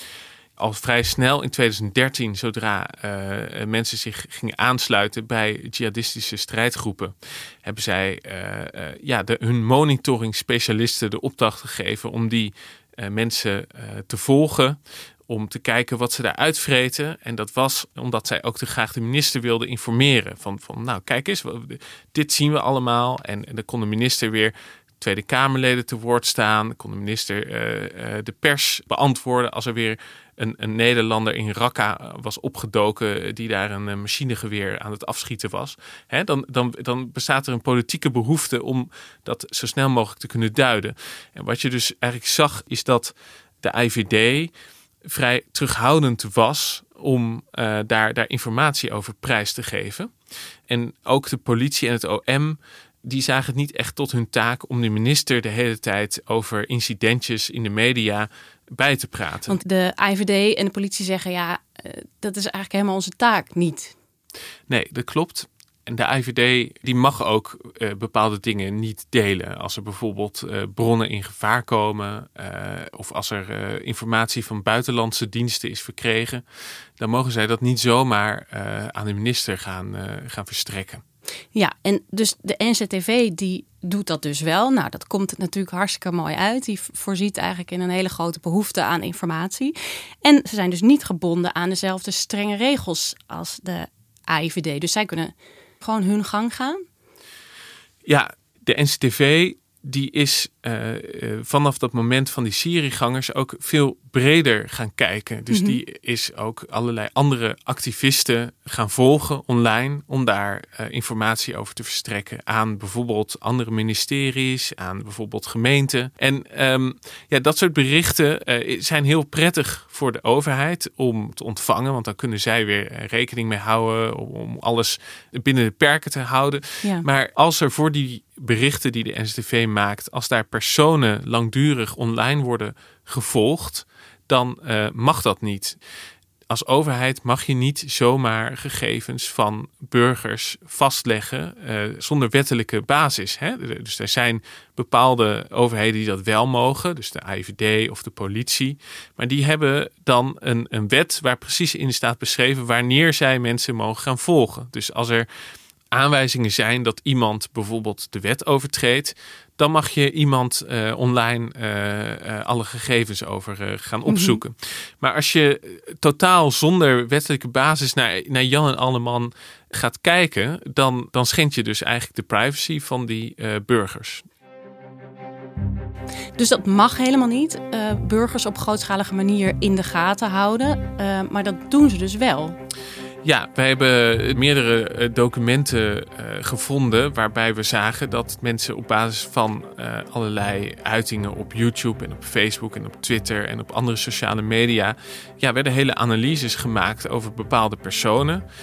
al vrij snel in 2013, zodra uh, mensen zich gingen aansluiten bij jihadistische strijdgroepen, hebben zij uh, uh, ja, de, hun monitoring specialisten de opdracht gegeven om die mensen te volgen. Om te kijken wat ze daar uitvreten. En dat was omdat zij ook te graag de minister wilden informeren. Van, van nou, kijk eens, dit zien we allemaal. En, en dan kon de minister weer Tweede Kamerleden te woord staan. Kon de minister de pers beantwoorden als er weer een, een Nederlander in Raqqa was opgedoken die daar een machinegeweer aan het afschieten was. Hè, dan, dan, dan bestaat er een politieke behoefte om dat zo snel mogelijk te kunnen duiden. En wat je dus eigenlijk zag is dat de IVD vrij terughoudend was om daar, daar informatie over prijs te geven. En ook de politie en het OM die zagen het niet echt tot hun taak om de minister de hele tijd over incidentjes in de media bij te praten. Want de IVD en de politie zeggen ja, dat is eigenlijk helemaal onze taak niet. Nee, dat klopt. En de IVD die mag ook uh, bepaalde dingen niet delen. Als er bijvoorbeeld uh, bronnen in gevaar komen uh, of als er informatie van buitenlandse diensten is verkregen, dan mogen zij dat niet zomaar aan de minister gaan, gaan verstrekken. Ja, en dus de NCTV die doet dat dus wel. Nou, dat komt natuurlijk hartstikke mooi uit. Die voorziet eigenlijk in een hele grote behoefte aan informatie. En ze zijn dus niet gebonden aan dezelfde strenge regels als de AIVD. Dus zij kunnen gewoon hun gang gaan. Ja, de NCTV die is uh, uh, vanaf dat moment van die Syriëgangers ook veel breder gaan kijken. Dus Mhm. die is ook allerlei andere activisten gaan volgen online om daar uh, informatie over te verstrekken aan bijvoorbeeld andere ministeries, aan bijvoorbeeld gemeenten. En um, ja, dat soort berichten zijn heel prettig voor de overheid om te ontvangen, want dan kunnen zij weer rekening mee houden om alles binnen de perken te houden. Ja. Maar als er voor die berichten die de NCTV maakt, als daar personen langdurig online worden gevolgd, dan uh, mag dat niet. Als overheid mag je niet zomaar gegevens van burgers vastleggen uh, zonder wettelijke basis. Hè? Dus er zijn bepaalde overheden die dat wel mogen, dus de AIVD of de politie. Maar die hebben dan een, een wet waar precies in staat beschreven wanneer zij mensen mogen gaan volgen. Dus als er aanwijzingen zijn dat iemand bijvoorbeeld de wet overtreedt, dan mag je iemand uh, online uh, uh, alle gegevens over gaan opzoeken. Mm -hmm. Maar als je totaal zonder wettelijke basis naar, naar Jan en Alleman gaat kijken, dan, dan schendt je dus eigenlijk de privacy van die burgers. Dus dat mag helemaal niet. Burgers op grootschalige manier in de gaten houden. Maar dat doen ze dus wel. Ja, wij hebben meerdere uh, documenten gevonden waarbij we zagen dat mensen op basis van allerlei uitingen op YouTube en op Facebook en op Twitter en op andere sociale media, ja, werden hele analyses gemaakt over bepaalde personen.